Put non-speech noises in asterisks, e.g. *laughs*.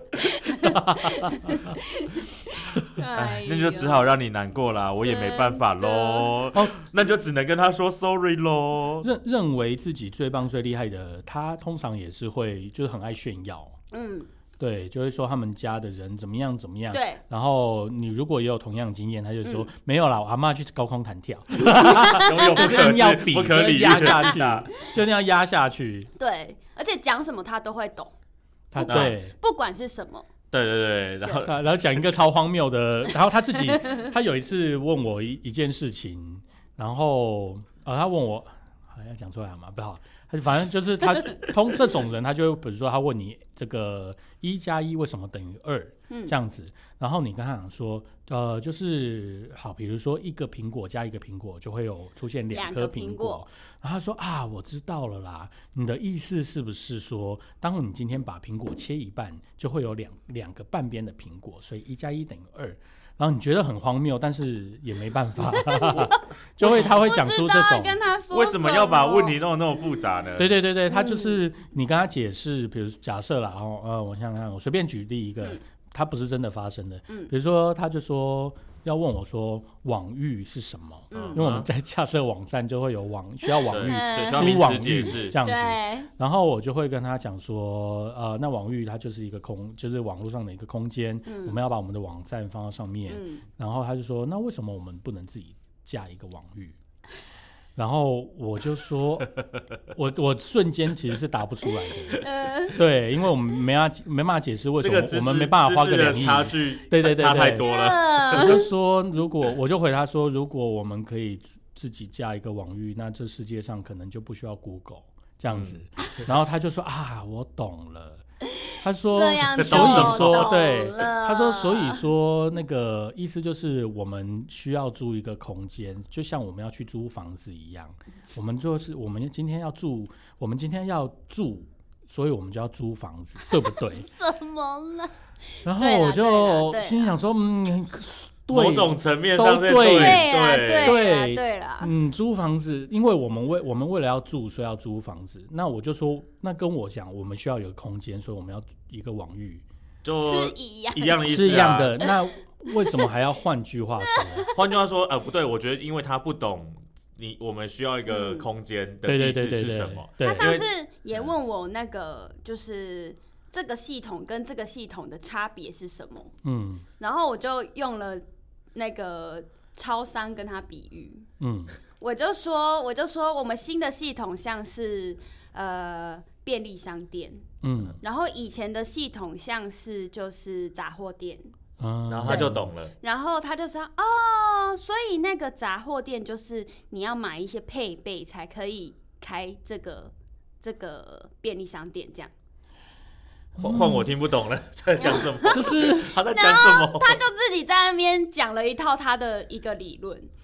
哎呦那就只好让你难过啦，我也没办法喽真的，哦那就只能跟他说 sorry *laughs* 喽。认认为自己最棒、最厉害的，他通常也是会就是很爱炫耀，嗯，对，就会说他们家的人怎么样怎么样。对，然后你如果也有同样经验，他就说、嗯没有啦，我阿妈去高空弹 *laughs* 跳，就拥有不可是硬要知比，不可就是理喻压的下去巨大，就那样压下去。对，而且讲什么他都会懂，他不管对，不管是什么。 *laughs* 对对对，然后他然后讲一个超荒谬的，然后他 *laughs* 自己，他有一次问我一一件事情，然后呃，他问我，好要讲出来好吗？不好，他就反正就是 *laughs* 他通这种人，他就会比如说他问你这个一加一为什么等于二嗯这，样子，然后你跟他讲说，呃，就是好，比如说一个苹果加一个苹果就会有出现两两颗个苹苹果果，然后他说啊，我知道了啦，你的意思是不是说，当你今天把苹果切一半，就会有两两个半边的苹果，所以一加一等于二。然后你觉得很荒谬，但是也没办法，就会他会讲出不这知道种，跟他说为什么要把问题弄得那么复杂呢？对对对对，他就是你跟他解释，比如假设啦，哦呃，我想想看，我随便举例一个嗯，他不是真的发生的，嗯比如说他就说要问我说网域是什么，嗯因为我们在架设网站就会有网需要网域对。嗯水上租名网词域解释这，样子，对，然后我就会跟他讲说，呃，那网域它就是一个空，就是网络上的一个空间，嗯我们要把我们的网站放到上面，嗯，然后他就说：“那为什么我们不能自己架一个网域？”然后我就 *laughs* 说：“我我瞬间其实是答不出来的，呃， *laughs* 对，因为我们没法没办法解释为什这么个知识我们没办法花知个识的两亿。”差距，对对对差对太多了。我呃就说：“如果我就回他说，如果我们可以自己架一个网域，那这世界上可能就不需要 Google 这样子。嗯然后他就说：“啊，我懂了。”他说：“这样就啊所以说，懂对，了他说，所以说那个意思就是，我们需要租一个空间，就像我们要去租房子一样，我们就是我们今天要住，我们今天要住，所以我们就要租房子，对不对？ *laughs* 怎么了？然后对啦我对啦就对啦心里想说，嗯，某对，种层面上是都对对，啦，对啦，啊对对啦，嗯，租房子，因为我们为我们为了要住，所以要租房子。那我就说，那跟我讲，我们需要有个空间，所以我们要一个网域，是就一样，一样的意思，是啊一样。的。那为什么还要换句话 *laughs* 说？换句话说，呃，不对，我觉得因为他不懂你，我们需要一个嗯空间的对对意对思对是对什么？，对他因上为次也问我那个，就是这个系统跟这个系统的差别是什么，嗯然后我就用了那个超商跟他比喻，嗯，我就说，我就说我们新的系统像是呃便利商店，嗯然后以前的系统像是就是杂货店，嗯，然后他就懂了。然后他就说哦，所以那个杂货店就是你要买一些配备才可以开这个这个便利商店这样。换换我听不懂了，在讲什么？就是 *laughs* 他在讲什么？他就自己在那边讲了一套他的一个理论，